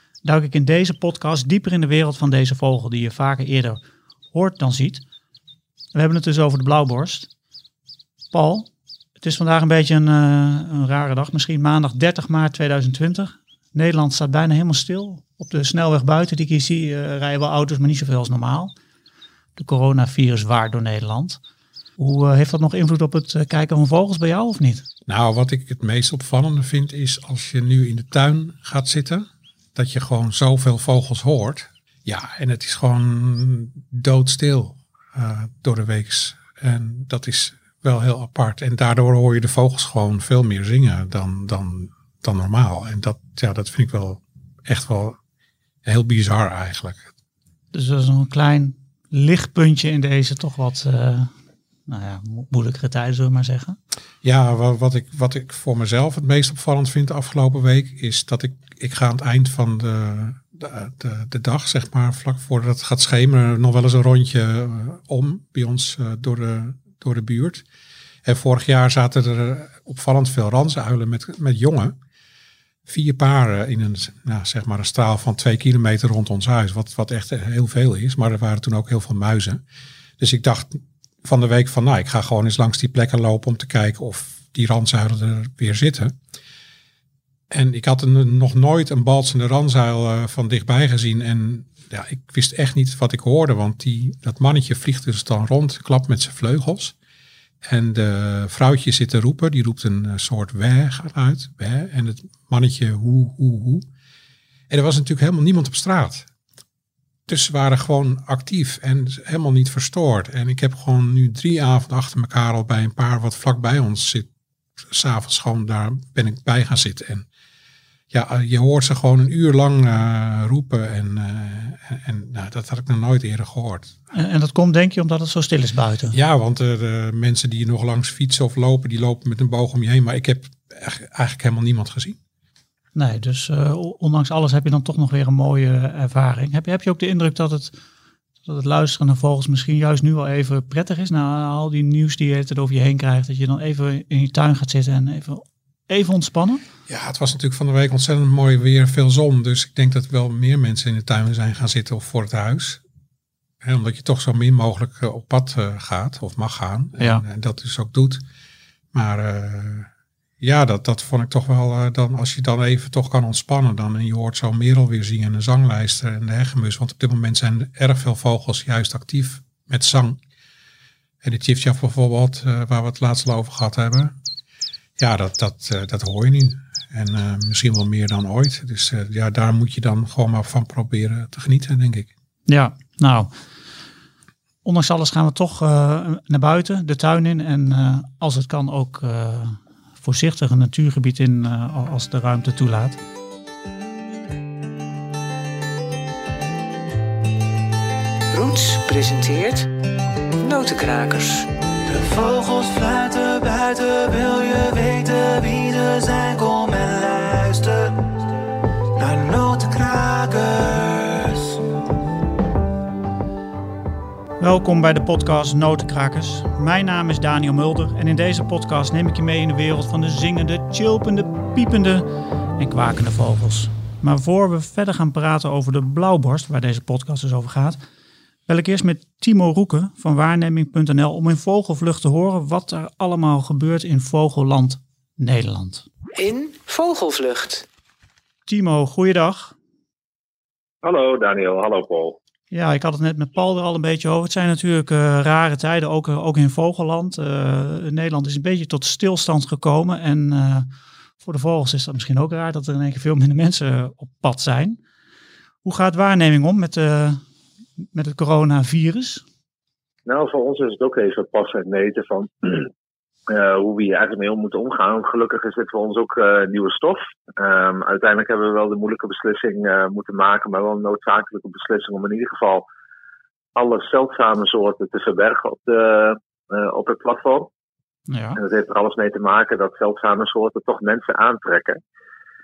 duik ik in deze podcast dieper in de wereld van deze vogel, die je vaker eerder hoort dan ziet. We hebben het dus over de blauwborst. Paul, het is vandaag een beetje een, uh, een rare dag, misschien maandag 30 maart 2020. Nederland staat bijna helemaal stil. Op de snelweg buiten die ik hier zie uh, rijden wel auto's, maar niet zoveel als normaal. De coronavirus waard door Nederland. Hoe uh, heeft dat nog invloed op het kijken van vogels bij jou of niet? Nou, wat ik het meest opvallende vind is als je nu in de tuin gaat zitten, dat je gewoon zoveel vogels hoort. Ja, en het is gewoon doodstil door de week. En dat is wel heel apart. En daardoor hoor je de vogels gewoon veel meer zingen dan, dan, dan normaal. En dat, ja, dat vind ik wel echt wel heel bizar eigenlijk. Dus dat is nog een klein lichtpuntje in deze toch wat uh, nou ja, moeilijkere tijden, zullen we maar zeggen. Ja, wat, wat, ik, wat ik voor mezelf het meest opvallend vind de afgelopen week, is dat ik, ik ga aan het eind van de, de, de, de dag, zeg maar, vlak voordat het gaat schemeren, nog wel eens een rondje uh, om bij ons uh, door, de, door de buurt. En vorig jaar zaten er opvallend veel ransuilen met, met jongen. Vier paren in een, nou, zeg maar een straal van twee kilometer rond ons huis. Wat, wat echt heel veel is. Maar er waren toen ook heel veel muizen. Dus ik dacht van de week van, nou, ik ga gewoon eens langs die plekken lopen om te kijken of die ranzuilen er weer zitten. En ik had nog nooit een balsende ranzuil uh, van dichtbij gezien. En ja, ik wist echt niet wat ik hoorde, want die, dat mannetje vliegt dus dan rond, klapt met zijn vleugels. En de vrouwtje zit te roepen, die roept een soort weg uit. En het mannetje hoe, hoe, hoe. En er was natuurlijk helemaal niemand op straat. Dus ze waren gewoon actief en helemaal niet verstoord. En ik heb gewoon nu drie avonden achter elkaar al bij een paar wat vlak bij ons zit. S'avonds gewoon daar ben ik bij gaan zitten. En ja, je hoort ze gewoon een uur lang uh, roepen. En, en nou, dat had ik nog nooit eerder gehoord. En, en, dat komt denk je omdat het zo stil is buiten? Ja, want uh, de mensen die nog langs fietsen of lopen, die lopen met een boog om je heen. Maar ik heb eigenlijk helemaal niemand gezien. Nee, dus ondanks alles heb je dan toch nog weer een mooie ervaring. Heb je, heb je ook de indruk dat het, dat het luisteren naar vogels misschien juist nu wel even prettig is? Na al die nieuws die je het over je heen krijgt. Dat je dan even in je tuin gaat zitten en even even ontspannen? Ja, het was natuurlijk van de week ontzettend mooi weer, veel zon. Dus ik denk dat wel meer mensen in de tuin zijn gaan zitten of voor het huis. He, omdat je toch zo min mogelijk op pad uh, gaat of mag gaan. Ja. En, en, dat dus ook doet. Maar uh, ja, dat, dat vond ik toch wel, uh, dan, als je dan even toch kan ontspannen. Dan, en je hoort zo Merel weer zingen, de zanglijster en de hegemus. Want op dit moment zijn erg veel vogels juist actief met zang. En de tjifjaf bijvoorbeeld, waar we het laatst al over gehad hebben. Ja, dat, dat, dat hoor je nu. En uh, misschien wel meer dan ooit. Dus uh, ja, daar moet je dan gewoon maar van proberen te genieten, denk ik. Ja, nou, ondanks alles gaan we toch naar buiten, de tuin in. En als het kan ook voorzichtig een natuurgebied in als de ruimte toelaat. Roots presenteert Notenkrakers. De vogels fluiten buiten, wil je weten wie ze zijn? Kom Welkom bij de podcast Notenkrakers. Mijn naam is Daniel Mulder en in deze podcast neem ik je mee in de wereld van de zingende, chilpende, piepende en kwakende vogels. Maar voor we verder gaan praten over de blauwborst, waar deze podcast dus over gaat, bel ik eerst met Timo Roeken van waarneming.nl om in vogelvlucht te horen wat er allemaal gebeurt in Vogelland Nederland. In Vogelvlucht. Timo, goeiedag. Hallo Daniel, hallo Paul. Ja, ik had het net met Paul er al een beetje over. Het zijn natuurlijk uh, rare tijden, ook, ook in Vogelland. Uh, Nederland is een beetje tot stilstand gekomen. En voor de vogels is dat misschien ook raar dat er in één keer veel minder mensen op pad zijn. Hoe gaat waarneming om met met het coronavirus? Nou, voor ons is het ook even pas het meten van uh, hoe we hier eigenlijk mee om moeten omgaan. Gelukkig is dit voor ons ook uh, nieuwe stof. Um, uiteindelijk hebben we wel de moeilijke beslissing uh, moeten maken, maar wel een noodzakelijke beslissing om in ieder geval alle zeldzame soorten te verbergen op, de, op het platform. Ja. En dat heeft er alles mee te maken dat zeldzame soorten toch mensen aantrekken.